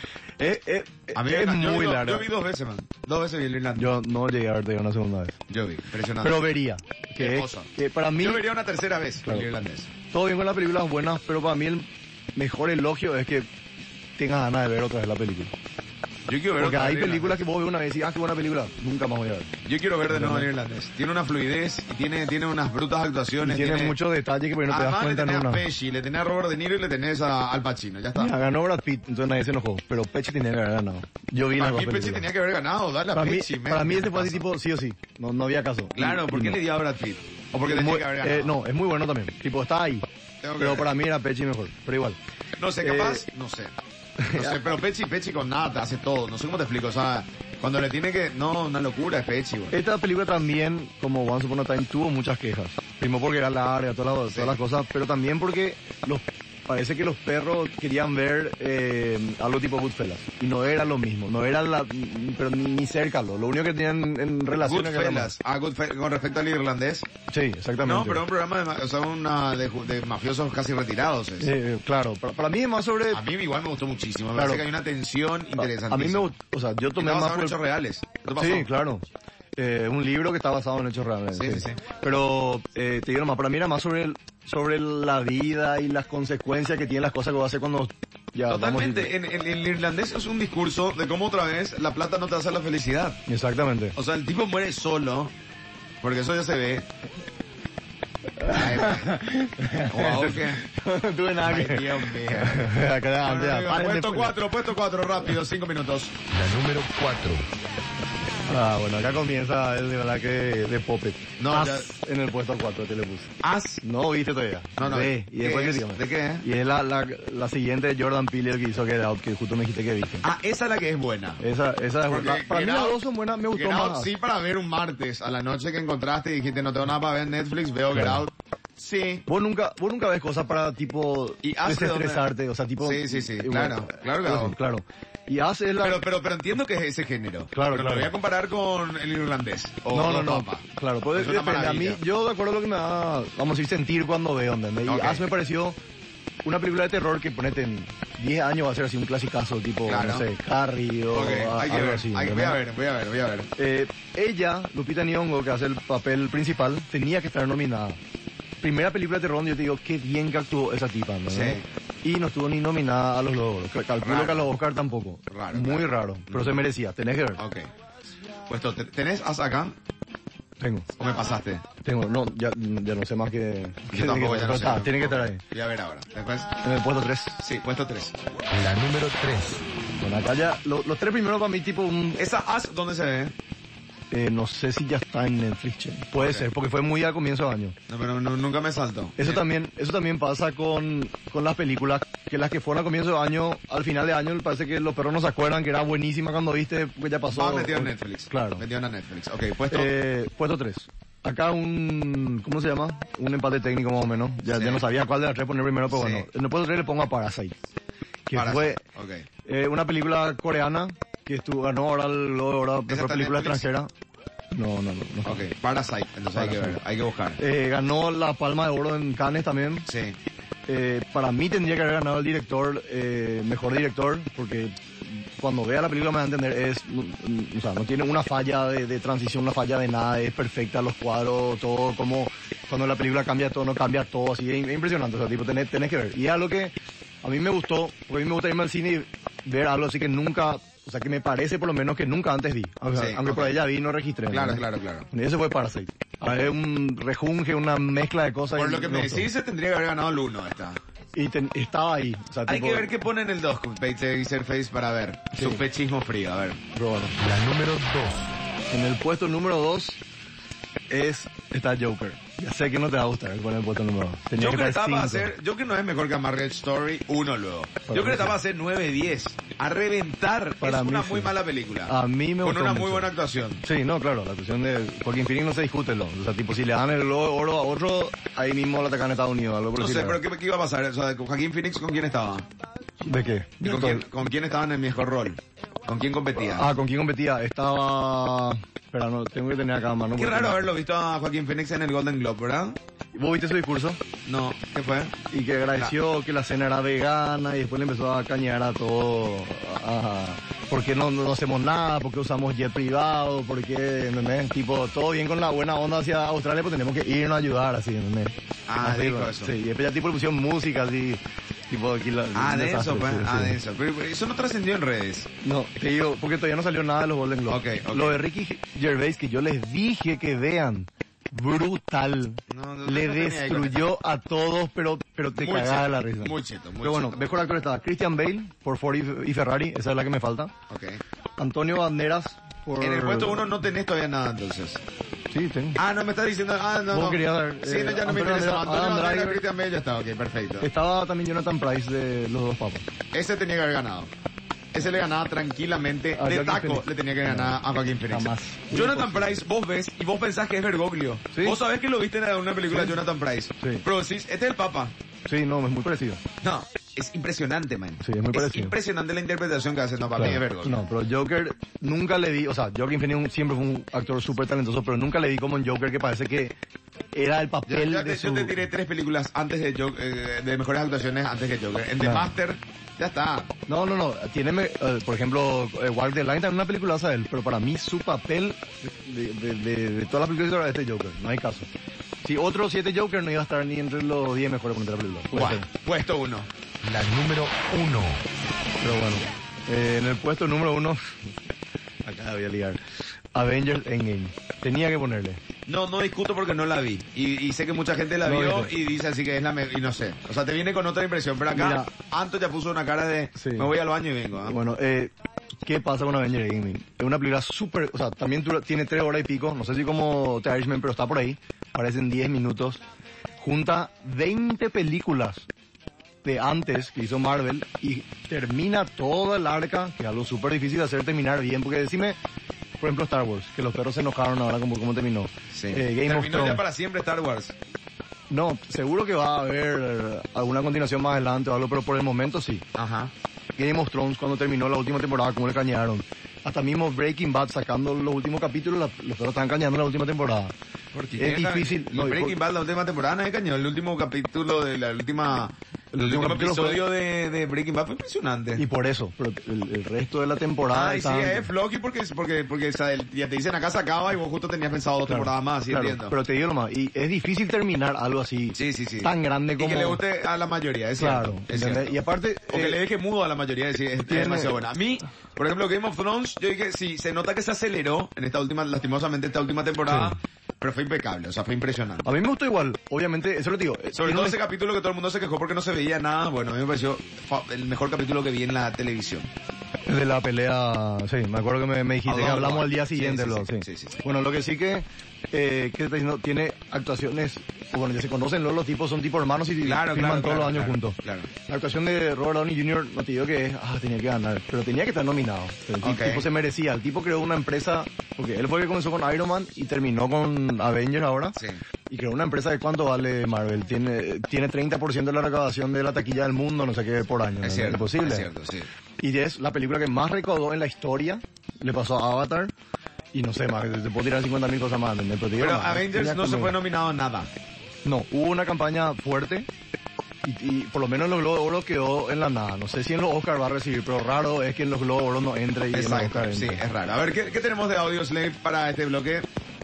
Eh, eh, A mí me es encanta. yo, vi muy dos- largo. yo vi dos veces, man. Dos veces vi el irlandés. Yo, Yo no llegué a verte una segunda vez. vi, impresionante. Pero vería. Qué Que, cosa. que para mí, Yo vería una tercera vez Claro. el irlandés. todo bien con las películas buenas, pero para mí el mejor elogio es que tengas ganas de ver otra vez la película. Yo quiero ver Porque otra hay vez el películas que vos ves una vez y ah, qué buena película, nunca más voy a ver. irlandés. Yo quiero ver de nuevo el irlandés. Tiene una fluidez, y tiene, tiene unas brutas Y actuaciones. tiene muchos detalles que por ahí no te das Además, le cuenta en tenés a una. Pesci, le tenés a Robert De Niro y le tenés a Al Pacino, ya está. Mira, ganó Brad Pitt, entonces nadie se enojó, pero Peche tenía que haber ganado. Yo vi para las mí Pesci dos películas. tenía que haber ganado, dale a Para mí, Pesci. men, para mí ¿qué este fue así pasa? tipo sí o sí, no, no había caso. Claro, ¿por qué no. le di a Brad Pitt? O porque Es tenía muy- que haber ganado. eh, no, es muy bueno también. Tipo, está ahí. Tengo que Pero ver. para mí era Peche mejor, pero igual. No sé, Eh, capaz, no sé. No sé, pero Pechi, Pechi con nada te hace todo. No sé cómo te explico, o sea, cuando le tiene que... No, una locura es Pechi, güey. Esta película también, como Once Upon a Time, tuvo muchas quejas. Primero porque era larga, todas las, todas las cosas, pero también porque los, parece que los perros querían ver eh, algo tipo Goodfellas. Y no era lo mismo, no era la, pero ni, ni cerca. Lo, lo único que tenían en relación era que era Goodfellas. Ah, Goodfe- con respecto al irlandés. más- Sí, exactamente. No, pero un programa de, ma- o sea, una de, ju- de mafiosos casi retirados. es. Eh, claro, para, para mí es más sobre... A mí igual me gustó muchísimo. Me Claro. parece que hay una tensión interesante. A mí me gustó, o sea, yo tomé más por- hechos reales. ¿Esto pasó? Sí, claro. Eh, un libro que está basado en hechos reales. Sí, sí, sí. Pero eh, te digo nomás, para mí era más sobre, el- sobre la vida y las consecuencias que tienen las cosas que vas a hacer cuando ya Totalmente. vamos En, en- el irlandés es un discurso de cómo otra vez la plata no te hace la felicidad. a- Exactamente. O sea, el tipo muere solo, porque eso ya se ve. Ay, wow, qué- no tuve nada Ay, que... Ah, Dios mío. Acá, ya, Bueno, ya, amigo, paren de- Ah, puesto 4, puesto 4, rápido, 5 minutos. La número 4. Ah, bueno, acá comienza el de verdad que de Poppet. No, As ya- en el puesto 4 te le puse. As. No viste todavía. No, no, Ve, ¿qué y después es? critícame. ¿De qué, eh? Y es la, la, la siguiente de Jordan Peele el que hizo Get Out, que justo me dijiste que viste. Ah, esa es la que es buena. Esa, esa es Porque buena. Eh, Para mí Get las Out- dos son buenas, me gustó Get Out más. sí, para ver un martes a la noche que encontraste y dijiste, no tengo nada para ver en Netflix, veo Get Claro. Out. Sí. Vos nunca, vos nunca ves cosas para tipo Y hace desestresarte, donde- o sea, tipo. Sí, sí, sí, igual, claro, claro que sí, hago. claro. Y hace la. Pero, pero, pero entiendo que es ese género. pero Claro, lo claro. voy a comparar con el irlandés. O no, no, con no. Papa. Claro, pues oh, Es una depende. A mí, maravilla. yo de acuerdo a lo que me da, vamos a decir, sentir cuando veo, ¿entendés? Y Ok. hace me pareció una película de terror que ponete en 10 años va a ser así un clasicazo, tipo, Claro. no sé, Harry o Ok, a- hay que algo ver, así. hay- voy ¿entendés? a ver, voy a ver, voy a ver. Eh, ella, Lupita Nyong'o, que hace el papel principal, tenía que estar nominada. Primera película de terror donde yo te digo qué bien que actuó esa tipa, ¿no? Sí. Y no estuvo ni nominada a los logros. Calculo Raro. que a los Oscar tampoco. Raro, Muy claro. raro, pero se merecía. Tenés que ver. Ok. Puesto, ¿te- ¿tenés As acá Tengo, o me pasaste? tengo. No, ya, ya no sé más que... Yo tampoco, ya pero no sé. está, tiene que estar ahí. Voy a ver ahora. Después, En el puesto 3. sí, puesto 3. La número 3. Bueno, acá ya... lo- los tres primeros para mí tipo un... ¿Esa as dónde se ve? eh, no sé si ya está en Netflix. che. Puede Ok. ser, porque fue muy al comienzo de año. No, pero no- nunca me saltó. Eso también, eso también pasa con, con las películas, que las que fueron a comienzo de año, al final de año parece que los perros no se acuerdan que era buenísima cuando viste, que ya pasó. Ah, metido en O- Netflix. Claro. Metido en Netflix. Ok, puesto. Eh, puesto 3. Acá un, ¿cómo se llama? Un empate técnico más o menos. Ya, Sí. ya no sabía cuál de las tres poner primero, pero Sí. bueno. En el puesto 3 le pongo a Parasite. Que para- fue Ok. eh, una película coreana que estuvo, ganó ahora el Globo de Oro a ¿Esa mejor está en película Netflix? extranjera. No, no, no. no. Ok, Parasite. Entonces hay que ver, hay que buscar. Eh, ganó la Palma de Oro en Cannes también. Sí. Eh, para mí tendría que haber ganado el director, eh, mejor director, porque cuando vea la película me va a entender, es, mm, o sea, no tiene una falla de, de transición, una falla de nada, es perfecta, los cuadros, todo, como cuando la película cambia todo, no cambia todo, así, es, es impresionante, o sea, tipo, tenés, tenés que ver. Y es algo que a mí me gustó, porque a mí me gusta irme al cine y ver algo así que nunca, o sea, que me parece por lo menos que nunca antes vi, O sea, Sí, aunque ok. por ahí ya vi, no registré. Claro, ¿no? claro, claro. Y eso fue Parasite. A ver, un rejunge, una mezcla de cosas. Por y lo que me gustó. decís, se tendría que haber ganado el 1 esta. Y ten- estaba ahí. O sea, Hay tipo, que ver qué pone en el 2, dice Surface, para ver. Sí. Su pechismo frío, a ver. pero bueno. La número 2. En el puesto número 2 es, está Joker. Ya sé que no te va a gustar con el puesto número 2. Tenía Joker que está estar para 5. hacer, Joker no es mejor que Amarred Story 1 luego. Joker mí está sí. para hacer 9-10. A reventar. Para es mí una sí. muy mala película. A mí me Con gustó una muy mucho. buena actuación. Sí, no, claro, la cuestión de... Porque Phoenix no se discute, lo. O sea, tipo, si le dan el globo de oro a otro, ahí mismo lo atacan a Estados Unidos. Algo por No el sé, estilo. pero ¿qué, qué iba a pasar? O sea, ¿con Joaquín Phoenix con quién estaba? ¿De qué? ¿Y con, quién, con quién estaba en el mejor rol? ¿Con quién competía? Ah, ¿con quién competía? Estaba... Espera, no, tengo que tener acá a mano. Qué porque- raro haberlo visto a Joaquín Phoenix en el Golden Globe, ¿verdad? Vos viste su discurso No, ¿qué fue? y que agradeció que la cena era vegana y después le empezó a cañar a todo. A, ¿Por qué no, no hacemos nada? ¿Por qué usamos jet privado? ¿Por qué? ¿entendés? Tipo, todo bien con la buena onda hacia Australia, pues tenemos que irnos a ayudar, así, ¿entendés? Ah, Así, dijo pues, eso. Sí, y después ya tipo le pusieron música, así, tipo aquí la... Ah, un de desastre, eso, pues. sí, Ah, sí. de eso. Pero pero eso no trascendió en redes. No, te digo, porque todavía no salió nada de los Golden Globes. Ok, ok. Lo de Ricky Gervais que yo les dije que vean, brutal. No, no, Le no tenía ahí con destruyó a todos, pero pero te Muy cagaba cheto, la risa. muy cheto, muy Pero bueno, cheto. mejor actor estaba Christian Bale por Ford y, y Ferrari, esa es la que me falta. Ok. Antonio Banderas por... En el puesto uno no tenés todavía nada, entonces. Sí, tengo. Ah, no, me estás diciendo... Ah, no, Vos no. querías ver, Sí, eh, no, ya no me Antonio interesa. Banderas, Antonio Adam Banderas, Driver. Cristian Bell, ya está. Ok, perfecto. Estaba también Jonathan Price de Los Dos Papas. Ese tenía que haber ganado. Ese le ganaba tranquilamente. A de Joaquin taco Phoenix. le tenía que ganar a Joaquín Phoenix. Jamás. Jonathan Price, vos ves y vos pensás que es Bergoglio. Sí. Vos sabés que lo viste en una película de Sí. Jonathan Price. Sí. Pero decís, este es el Papa. Sí, no, es muy parecido. No, es impresionante, man. Sí, es muy parecido. impresionante la interpretación que hace. No, para mí es Claro. Bergoglio. No, pero Joker nunca le vi, o sea, Joaquin Phoenix siempre fue un actor súper talentoso, pero nunca le vi como en Joker que parece que era el Ya- papel ya te- de su... Yo te tiré tres películas antes de Joker, eh, de mejores actuaciones antes que Joker. En The Claro. Master, ya está. No, no, no, tiene, me- eh, por ejemplo, eh, Walk the Line también una peliculaza de él, pero para mí su papel de, de, de, de todas las películas es de este Joker, no hay caso. Si otros siete Joker no iba a estar ni entre los 10 mejores contra la película. Puede Guau, ser. puesto uno. La número 1. Pero bueno, eh, en el puesto número uno, acá voy a liar, Avengers Endgame. Tenía que ponerle. No, no discuto porque no la vi. Y, y sé que mucha gente la No, vio viste. y dice así que es la me y no sé. O sea, te viene con otra impresión. Pero acá, Mira. Anto ya puso una cara de Sí. me voy al baño y vengo. ¿ah? Bueno, eh, ¿qué pasa con Avengers Gaming? Es una película súper, o sea, también dura- tiene tres horas y pico, no sé si como The Irishman, pero está por ahí, aparecen 10 minutos, junta 20 películas de antes que hizo Marvel y termina toda el arca, que es algo súper difícil de hacer terminar bien, porque decime, por ejemplo, Star Wars, que los perros se enojaron ahora como, como terminó. Sí. Eh, Game of Terminó Thrones. ya para siempre Star Wars. No, seguro que va a haber alguna continuación más adelante o algo, pero por el momento sí. Ajá. Game of Thrones cuando terminó la última temporada, cómo le cañaron. Hasta mismo Breaking Bad sacando los últimos capítulos, la- los perros están cañando la última temporada. Porque es difícil. No, no, y por- Breaking Bad, la última temporada, no es cañón. El último capítulo de la última... El, El último último capítulo episodio de, de Breaking Bad fue impresionante. y por eso, pero el, el resto de la temporada... Ah, y sí, están- es Floki porque, porque, porque o sea, el- ya te dicen acá se acaba y vos justo tenías pensado dos Claro, temporadas más, sí claro, entiendo. Pero te digo nomás, y es difícil terminar algo así, sí, sí, sí. tan grande Y como... que le guste a la mayoría, es Claro, cierto. es ¿entendés? cierto. Y aparte, O que eh, le deje mudo a la mayoría, es, es, es tiene- Ah. demasiado buena. A mí, por ejemplo, Game of Thrones, yo dije, sí, se nota que se aceleró en esta última, lastimosamente esta última temporada, pero fue impecable, o sea, fue impresionante. A mí me gustó igual, obviamente, eso lo digo. eh, Sobre tiene todo un- ese capítulo que todo el mundo se quejó porque no se veía nada, bueno, a mí me pareció fa- el mejor capítulo que vi en la televisión. De la pelea, sí, me acuerdo que me, me dijiste Hablamos, que hablamos al día sí, siguiente, sí, luego, sí, sí, sí, sí, sí. Bueno, lo que sí que, eh, que está diciendo, tiene actuaciones, bueno, ya se conocen los, los tipos, son tipo hermanos y Claro, claro, firman todos claro, los años claro, juntos. claro. La actuación de Robert Downey Jr., no te digo que es, ah, tenía que ganar, pero tenía que estar nominado. El Ok. tipo se merecía, el tipo creó una empresa, porque él fue el que comenzó con Iron Man y terminó con Avengers ahora. Sí. Y creó una empresa de cuánto vale Marvel. Tiene, tiene 30% de la recaudación de la taquilla del mundo, no sé qué, por año. ¿no? Es cierto, Imposible. es cierto, sí. Y es la película que más recaudó en la historia. Le pasó a Avatar. Y no sé más, te puedo tirar 50 mil cosas más. ¿entendés? Pero, te digo, Pero no, Avengers tenía no se como- fue nominado a nada. No, hubo una campaña fuerte. Y, y por lo menos en los Globos de Oro quedó en la nada. No sé si en los Oscar va a recibir, pero raro es que en los Globos de Oro no entre y en los Oscar Exacto, sí, entre. es raro. A ver, ¿qué, qué tenemos de audio Slave para este bloque?